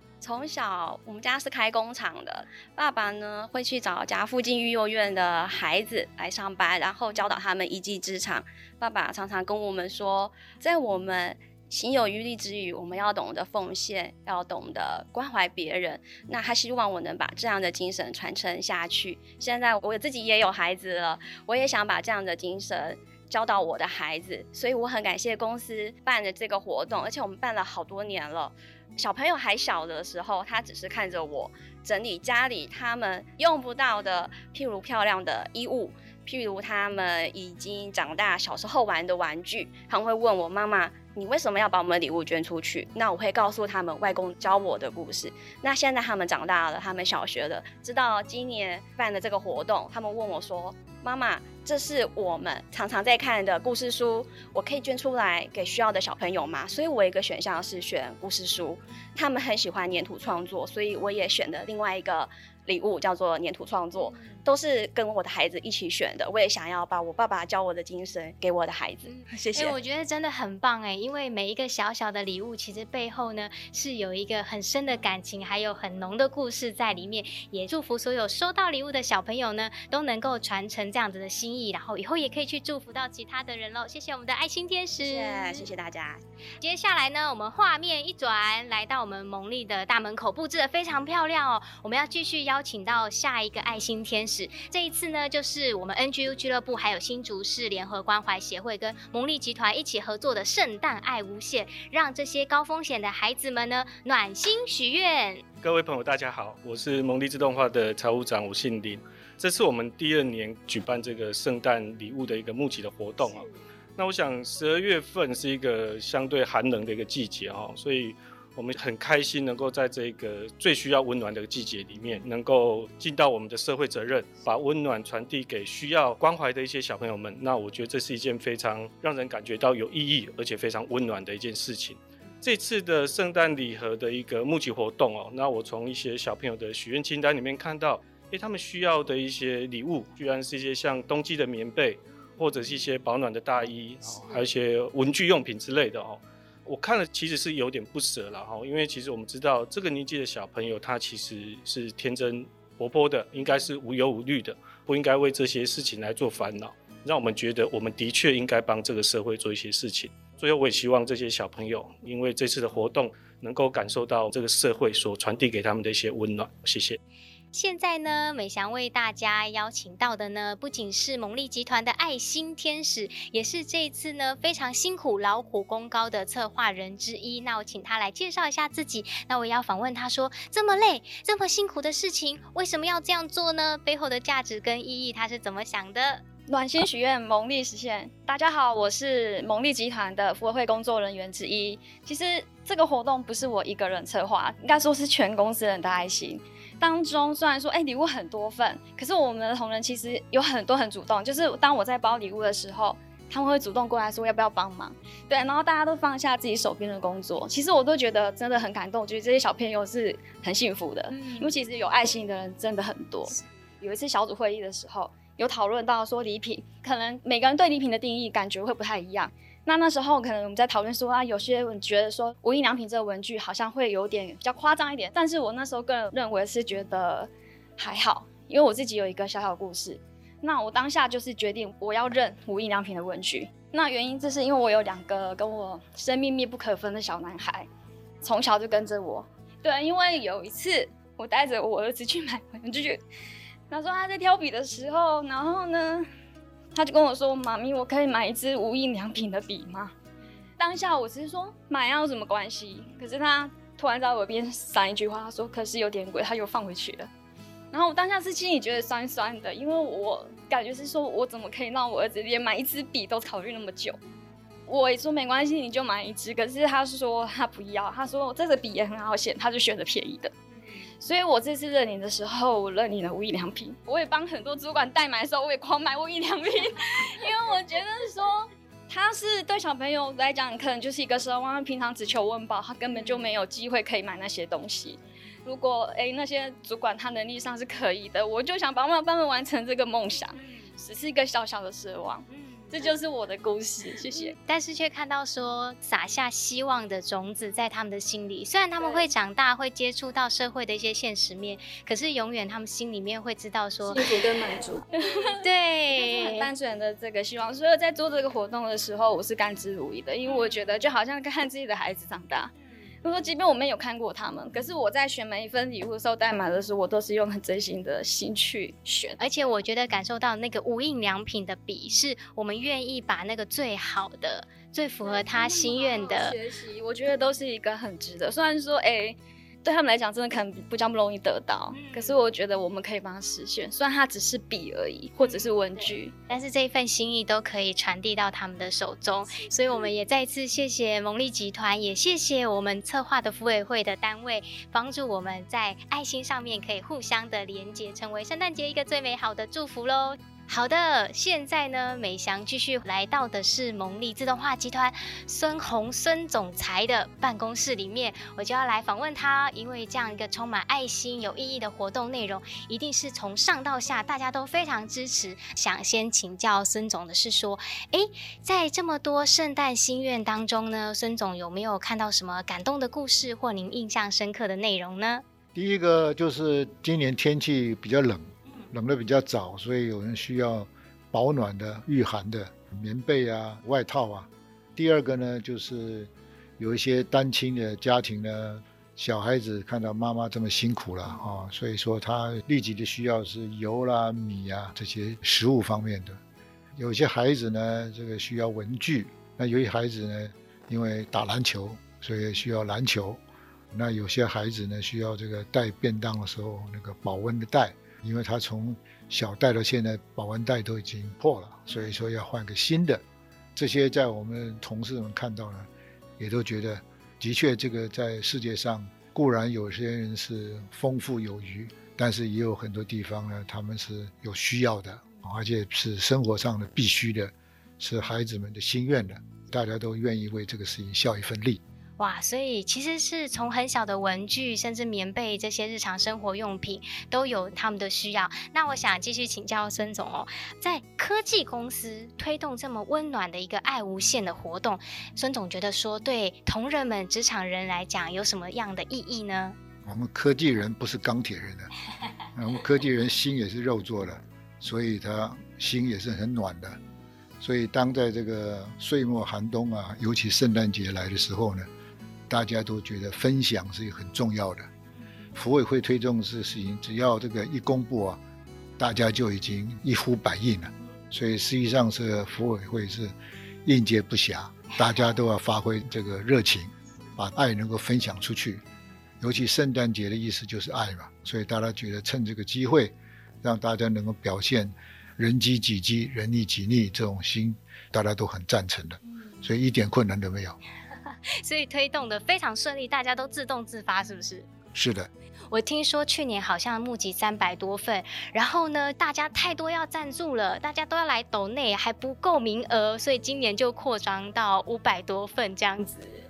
从小我们家是开工厂的，爸爸呢会去找家附近育幼院的孩子来上班，然后教导他们一技之长。爸爸常常跟我们说，在我们行有余力之余，我们要懂得奉献，要懂得关怀别人。那他希望我能把这样的精神传承下去。现在我自己也有孩子了，我也想把这样的精神教导我的孩子。所以我很感谢公司办的这个活动，而且我们办了好多年了。小朋友还小的时候，他只是看着我整理家里他们用不到的，譬如漂亮的衣物，譬如他们已经长大小时候玩的玩具，他们会问我妈妈。你为什么要把我们的礼物捐出去？那我会告诉他们外公教我的故事。那现在他们长大了，他们小学了，知道今年办的这个活动，他们问我说：“妈妈，这是我们常常在看的故事书，我可以捐出来给需要的小朋友吗？”所以，我一个选项是选故事书。他们很喜欢粘土创作，所以我也选了另外一个。礼物叫做粘土创作，都是跟我的孩子一起选的。我也想要把我爸爸教我的精神给我的孩子。谢谢。欸，我觉得真的很棒哎，因为每一个小小的礼物，其实背后呢是有一个很深的感情，还有很浓的故事在里面。也祝福所有收到礼物的小朋友呢，都能够传承这样子的心意，然后以后也可以去祝福到其他的人喽。谢谢我们的爱心天使，谢谢，谢谢大家。接下来呢，我们画面一转，来到我们蒙利的大门口，布置的非常漂亮哦。我们要继续邀请到下一个爱心天使，这一次呢，就是我们 NGU 俱乐部还有新竹市联合关怀协会跟蒙利集团一起合作的圣诞爱无限，让这些高风险的孩子们呢暖心许愿。各位朋友，大家好，我是蒙利自动化的财务长，我姓林。这是我们第二年举办这个圣诞礼物的一个募集的活动啊。那我想十二月份是一个相对寒冷的一个季节哈，所以。我们很开心能够在这个最需要温暖的季节里面，能够尽到我们的社会责任，把温暖传递给需要关怀的一些小朋友们。那我觉得这是一件非常让人感觉到有意义，而且非常温暖的一件事情。这次的圣诞礼盒的一个募集活动哦，那我从一些小朋友的许愿清单里面看到，诶，他们需要的一些礼物，居然是一些像冬季的棉被，或者是一些保暖的大衣，还有一些文具用品之类的哦。我看了，其实是有点不舍了哈，因为其实我们知道这个年纪的小朋友，他其实是天真活泼的，应该是无忧无虑的，不应该为这些事情来做烦恼，让我们觉得我们的确应该帮这个社会做一些事情。最后，我也希望这些小朋友，因为这次的活动，能够感受到这个社会所传递给他们的一些温暖。谢谢。现在呢，美翔为大家邀请到的呢，不仅是蒙利集团的爱心天使，也是这一次呢非常辛苦、劳苦功高的策划人之一。那我请他来介绍一下自己。那我也要访问他说，这么累、这么辛苦的事情，为什么要这样做呢？背后的价值跟意义，他是怎么想的？暖心许愿，蒙利实现。大家好，我是蒙利集团的福委会工作人员之一。其实这个活动不是我一个人策划，应该说是全公司人的爱心。当中虽然说，哎，礼物很多份，可是我们的同仁其实有很多很主动。就是当我在包礼物的时候，他们会主动过来说要不要帮忙。对，然后大家都放下自己手边的工作，其实我都觉得真的很感动，觉得这些小朋友是很幸福的。嗯，因为其实有爱心的人真的很多。有一次小组会议的时候。有讨论到说礼品，可能每个人对礼品的定义感觉会不太一样。那那时候可能我们在讨论说啊，有些人觉得说无印良品这个文具好像会有点比较夸张一点，但是我那时候个人认为是觉得还好，因为我自己有一个小小故事。那我当下就是决定我要认无印良品的文具。那原因就是因为我有两个跟我生命密不可分的小男孩，从小就跟着我。对，因为有一次我带着我儿子去买文具。他说他在挑笔的时候，然后呢，他就跟我说：“妈咪，我可以买一支无印良品的笔吗？”当下我只是说买啊，有什么关系？可是他突然在我耳边闪一句话，他说：“可是有点贵。”他又放回去了。然后我当下是心里觉得酸酸的，因为我感觉是说我怎么可以让我儿子连买一支笔都考虑那么久？我也说没关系，你就买一支。可是他说他不要，他说这个笔也很好选，他就选择便宜的。所以，我这次认领的时候，我认领了无印良品。我也帮很多主管代买的时候，我也狂买无印良品，因为我觉得说，他是对小朋友来讲，可能就是一个奢望，他平常只求温饱，他根本就没有机会可以买那些东西。如果哎、那些主管他能力上是可以的，我就想帮帮他们完成这个梦想，只是一个小小的奢望。这就是我的故事，谢谢。但是却看到说撒下希望的种子在他们的心里，虽然他们会长大，会接触到社会的一些现实面，可是永远他们心里面会知道说幸福跟满足。对，很单纯的这个希望。所以在做这个活动的时候，我是甘之如饴的，因为我觉得就好像看自己的孩子长大。就说，即便我没有看过他们，可是我在选每一份礼物的时候，代码的时候，我都是用很真心的心去选。而且我觉得感受到那个无印良品的笔，是我们愿意把那个最好的、最符合他心愿的学习，我觉得都是一个很值得。虽然说，哎、欸。对他们来讲，真的可能不这么容易得到。嗯、可是我觉得我们可以帮他实现，虽然它只是笔而已，或者是文具，但是这一份心意都可以传递到他们的手中。所以我们也再次谢谢蒙利集团，也谢谢我们策划的福委会的单位，帮助我们在爱心上面可以互相的连接，成为圣诞节一个最美好的祝福喽。好的，现在呢，美翔继续来到的是蒙利自动化集团孙鸿孙总裁的办公室里面，我就要来访问他，因为这样一个充满爱心、有意义的活动内容，一定是从上到下大家都非常支持。想先请教孙总的是说，哎，在这么多圣诞心愿当中呢，孙总有没有看到什么感动的故事或您印象深刻的内容呢？第一个就是今年天气比较冷。冷的比较早，所以有人需要保暖的、御寒的棉被啊、外套啊。第二个呢，就是有一些单亲的家庭呢，小孩子看到妈妈这么辛苦了啊，所以说他立即的需要是油啦、米啊这些食物方面的。有些孩子呢，这个需要文具；那有些孩子呢，因为打篮球，所以需要篮球。那有些孩子呢，需要这个带便当的时候那个保温的袋。因为他从小带到现在，保温袋都已经破了，所以说要换个新的。这些在我们同事们看到呢，也都觉得，的确这个在世界上固然有些人是丰富有余，但是也有很多地方呢，他们是有需要的，而且是生活上的必须的，是孩子们的心愿的，大家都愿意为这个事情效一份力。哇，所以其实是从很小的文具，甚至棉被这些日常生活用品都有他们的需要。那我想继续请教孙总哦，在科技公司推动这么温暖的一个爱无限的活动，孙总觉得说对同仁们、职场人来讲有什么样的意义呢？我们科技人不是钢铁人的，我们科技人心也是肉做的，所以他心也是很暖的。所以当在这个岁末寒冬啊，尤其圣诞节来的时候呢。大家都觉得分享是很重要的，福委会推动这事情，只要这个一公布啊，大家就已经一呼百应了。所以实际上是福委会是应接不暇，大家都要发挥这个热情，把爱能够分享出去。尤其圣诞节的意思就是爱嘛，所以大家觉得趁这个机会，让大家能够表现人机己机、人溺己逆这种心，大家都很赞成的，所以一点困难都没有。所以推动的非常顺利，大家都自动自发，是不是？是的。我听说去年好像募集三百多份，然后呢，大家太多要赞助了，大家都要来抖内，还不够名额，所以今年就扩张到五百多份这样子。